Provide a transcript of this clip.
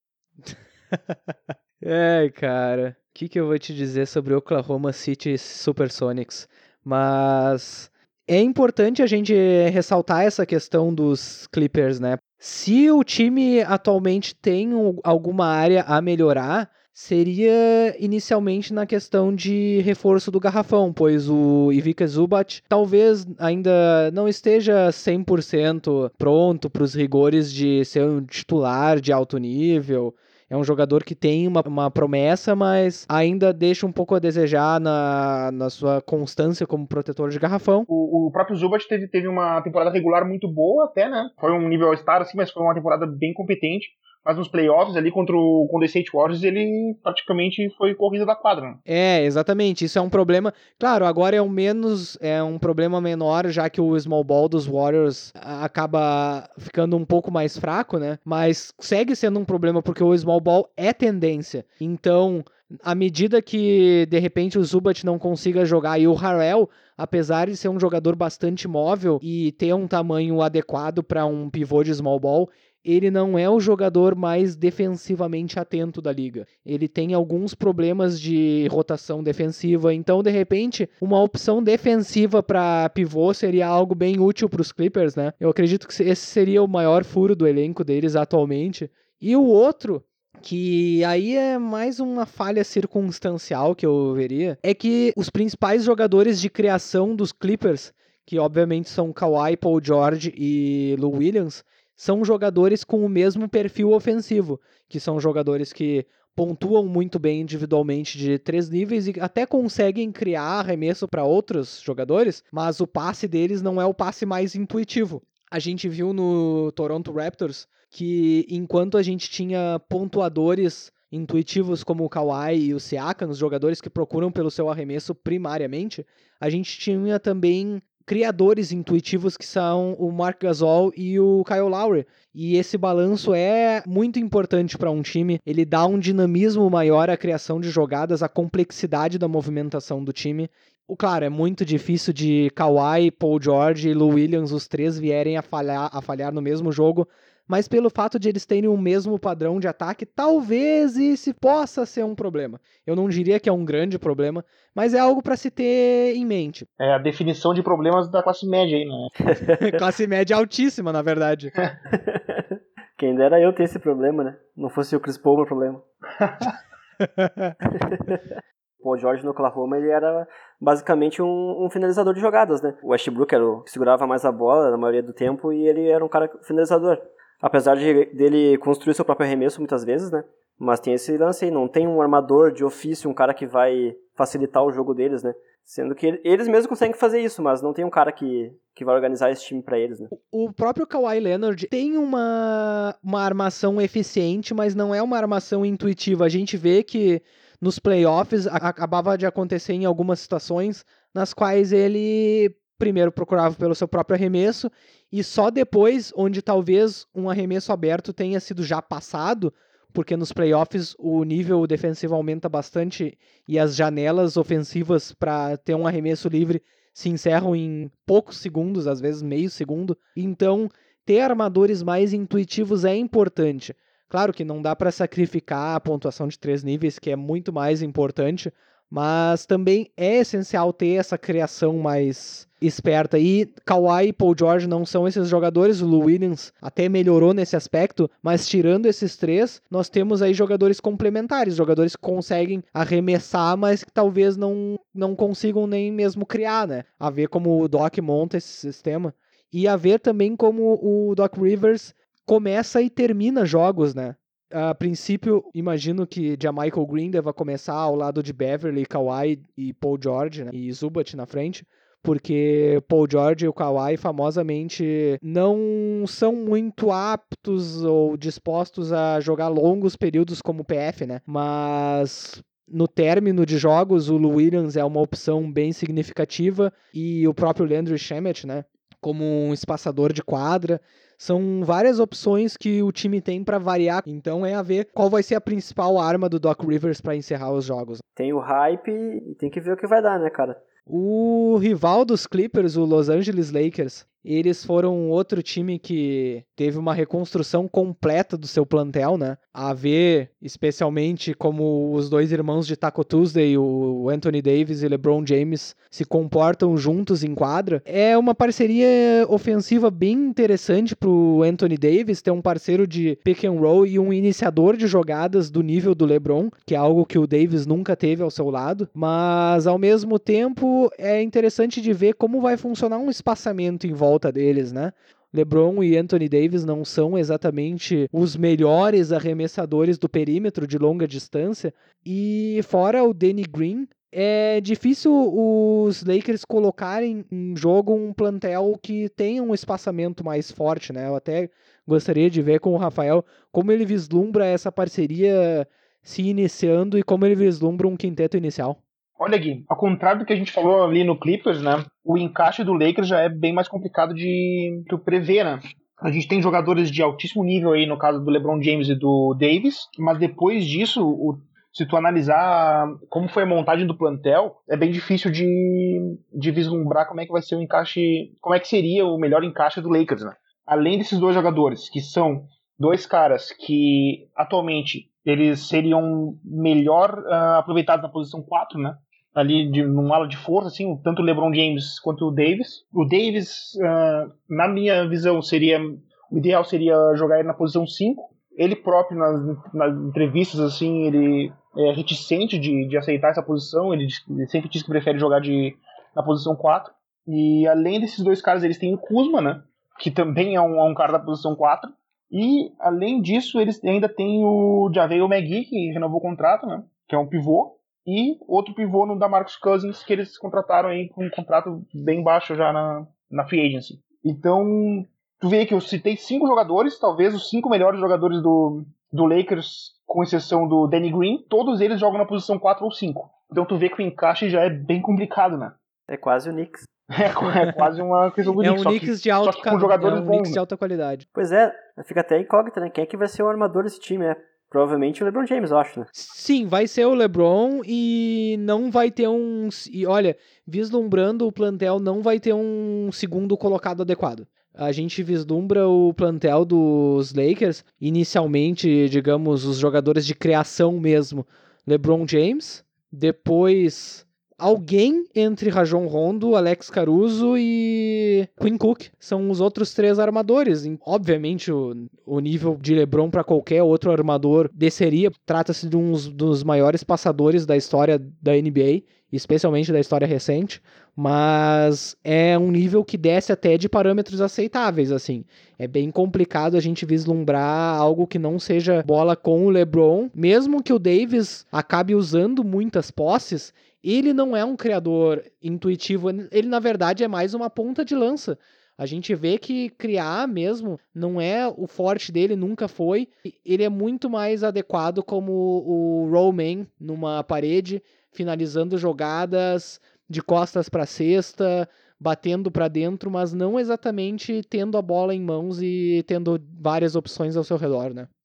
É, cara. O que, que eu vou te dizer sobre Oklahoma City Supersonics? Mas é importante a gente ressaltar essa questão dos Clippers, né? Se o time atualmente tem alguma área a melhorar, seria inicialmente na questão de reforço do garrafão, pois o Ivica Zubat talvez ainda não esteja 100% pronto para os rigores de ser um titular de alto nível. É um jogador que tem uma, uma promessa, mas ainda deixa um pouco a desejar na, na sua constância como protetor de garrafão. O, o próprio Zubat teve, teve uma temporada regular muito boa até, né? Foi um nível star, assim, mas foi uma temporada bem competente mas nos playoffs ali contra o Golden State Warriors ele praticamente foi corrida da quadra. Né? É, exatamente. Isso é um problema. Claro, agora é um menos, é um problema menor, já que o small ball dos Warriors acaba ficando um pouco mais fraco, né? Mas segue sendo um problema porque o small ball é tendência. Então, à medida que de repente o Zubat não consiga jogar e o Harrell, apesar de ser um jogador bastante móvel e ter um tamanho adequado para um pivô de small ball, ele não é o jogador mais defensivamente atento da liga. Ele tem alguns problemas de rotação defensiva, então de repente uma opção defensiva para pivô seria algo bem útil para os Clippers, né? Eu acredito que esse seria o maior furo do elenco deles atualmente. E o outro que aí é mais uma falha circunstancial que eu veria, é que os principais jogadores de criação dos Clippers, que obviamente são Kawhi, Paul George e Lou Williams, são jogadores com o mesmo perfil ofensivo, que são jogadores que pontuam muito bem individualmente de três níveis e até conseguem criar arremesso para outros jogadores, mas o passe deles não é o passe mais intuitivo. A gente viu no Toronto Raptors que enquanto a gente tinha pontuadores intuitivos como o Kawhi e o Siakam, os jogadores que procuram pelo seu arremesso primariamente, a gente tinha também criadores intuitivos que são o Mark Gasol e o Kyle Lowry. E esse balanço é muito importante para um time. Ele dá um dinamismo maior à criação de jogadas, à complexidade da movimentação do time. O claro, é muito difícil de Kawhi, Paul George e Lou Williams, os três vierem a falhar, a falhar no mesmo jogo, mas pelo fato de eles terem o mesmo padrão de ataque, talvez isso possa ser um problema. Eu não diria que é um grande problema, mas é algo para se ter em mente. É a definição de problemas da classe média aí, né? classe média altíssima, na verdade. Quem dera eu ter esse problema, né? Não fosse o Chris Paul meu problema. O George no Oklahoma ele era basicamente um, um, finalizador de jogadas, né? O Westbrook era o que segurava mais a bola na maioria do tempo e ele era um cara finalizador. Apesar de dele construir seu próprio arremesso muitas vezes, né? Mas tem esse lance aí, não tem um armador de ofício, um cara que vai facilitar o jogo deles, né? Sendo que eles mesmos conseguem fazer isso, mas não tem um cara que, que vai organizar esse time para eles, né? O próprio Kawhi Leonard tem uma, uma armação eficiente, mas não é uma armação intuitiva. A gente vê que nos playoffs acabava de acontecer em algumas situações nas quais ele primeiro procurava pelo seu próprio arremesso e só depois, onde talvez um arremesso aberto tenha sido já passado, porque nos playoffs o nível defensivo aumenta bastante e as janelas ofensivas para ter um arremesso livre se encerram em poucos segundos, às vezes meio segundo. Então, ter armadores mais intuitivos é importante. Claro que não dá para sacrificar a pontuação de três níveis, que é muito mais importante, mas também é essencial ter essa criação mais esperta. E Kawhi e Paul George não são esses jogadores, o Lou Williams até melhorou nesse aspecto, mas tirando esses três, nós temos aí jogadores complementares, jogadores que conseguem arremessar, mas que talvez não, não consigam nem mesmo criar, né? A ver como o Doc monta esse sistema. E a ver também como o Doc Rivers começa e termina jogos, né? A princípio, imagino que Michael Green deva começar ao lado de Beverly, Kawhi e Paul George, né? E Zubat na frente. Porque Paul George e o Kawhi famosamente não são muito aptos ou dispostos a jogar longos períodos como PF, né? Mas no término de jogos, o Lou Williams é uma opção bem significativa e o próprio Landry Shamet, né? Como um espaçador de quadra. São várias opções que o time tem para variar. Então é a ver qual vai ser a principal arma do Doc Rivers para encerrar os jogos. Tem o hype e tem que ver o que vai dar, né, cara? O rival dos Clippers, o Los Angeles Lakers, eles foram outro time que teve uma reconstrução completa do seu plantel, né? A ver, especialmente, como os dois irmãos de Taco Tuesday, o Anthony Davis e LeBron James, se comportam juntos em quadra. É uma parceria ofensiva bem interessante pro Anthony Davis ter um parceiro de pick and roll e um iniciador de jogadas do nível do LeBron, que é algo que o Davis nunca teve ao seu lado. Mas, ao mesmo tempo, é interessante de ver como vai funcionar um espaçamento em volta volta deles, né? LeBron e Anthony Davis não são exatamente os melhores arremessadores do perímetro de longa distância. E fora o Danny Green, é difícil os Lakers colocarem em jogo um plantel que tenha um espaçamento mais forte, né? Eu até gostaria de ver com o Rafael como ele vislumbra essa parceria se iniciando e como ele vislumbra um quinteto inicial. Olha, Gui, ao contrário do que a gente falou ali no Clippers, né? O encaixe do Lakers já é bem mais complicado de tu prever, né? A gente tem jogadores de altíssimo nível aí, no caso do LeBron James e do Davis, mas depois disso, o, se tu analisar como foi a montagem do plantel, é bem difícil de, de vislumbrar como é que vai ser o encaixe, como é que seria o melhor encaixe do Lakers, né? Além desses dois jogadores, que são dois caras que atualmente eles seriam melhor uh, aproveitados na posição 4, né? Ali de, num ala de força, assim, tanto o LeBron James quanto o Davis. O Davis, uh, na minha visão, seria o ideal seria jogar ele na posição 5. Ele próprio, nas, nas entrevistas, assim, ele é reticente de, de aceitar essa posição. Ele, ele, sempre diz que prefere jogar de, na posição 4. E além desses dois caras, eles têm o Kuzma, né? Que também é um, é um cara da posição 4. E além disso, eles ainda têm o Javel McGee, que renovou o contrato, né? Que é um pivô e outro pivô no da Marcus Cousins que eles contrataram aí com um contrato bem baixo já na, na free agency. Então, tu vê que eu citei cinco jogadores, talvez os cinco melhores jogadores do, do Lakers, com exceção do Danny Green, todos eles jogam na posição 4 ou 5. Então tu vê que o encaixe já é bem complicado, né? É quase o Knicks. É, é quase uma questão do é Knicks. Um Knicks que, de alto só com jogadores é um bons. Knicks de alta qualidade. Pois é, fica até incógnita, né? Quem é que vai ser o armador desse time, né? Provavelmente o LeBron James, eu acho, né? Sim, vai ser o LeBron e não vai ter um. E olha, vislumbrando o plantel, não vai ter um segundo colocado adequado. A gente vislumbra o plantel dos Lakers, inicialmente, digamos, os jogadores de criação mesmo. LeBron James, depois alguém entre Rajon Rondo, Alex Caruso e Quinn Cook. São os outros três armadores. Obviamente, o, o nível de LeBron para qualquer outro armador desceria. Trata-se de um dos maiores passadores da história da NBA, especialmente da história recente. Mas é um nível que desce até de parâmetros aceitáveis, assim. É bem complicado a gente vislumbrar algo que não seja bola com o LeBron, mesmo que o Davis acabe usando muitas posses, ele não é um criador intuitivo, ele na verdade é mais uma ponta de lança. A gente vê que criar mesmo não é o forte dele, nunca foi. Ele é muito mais adequado como o rollman numa parede, finalizando jogadas de costas para cesta, batendo para dentro, mas não exatamente tendo a bola em mãos e tendo várias opções ao seu redor, né?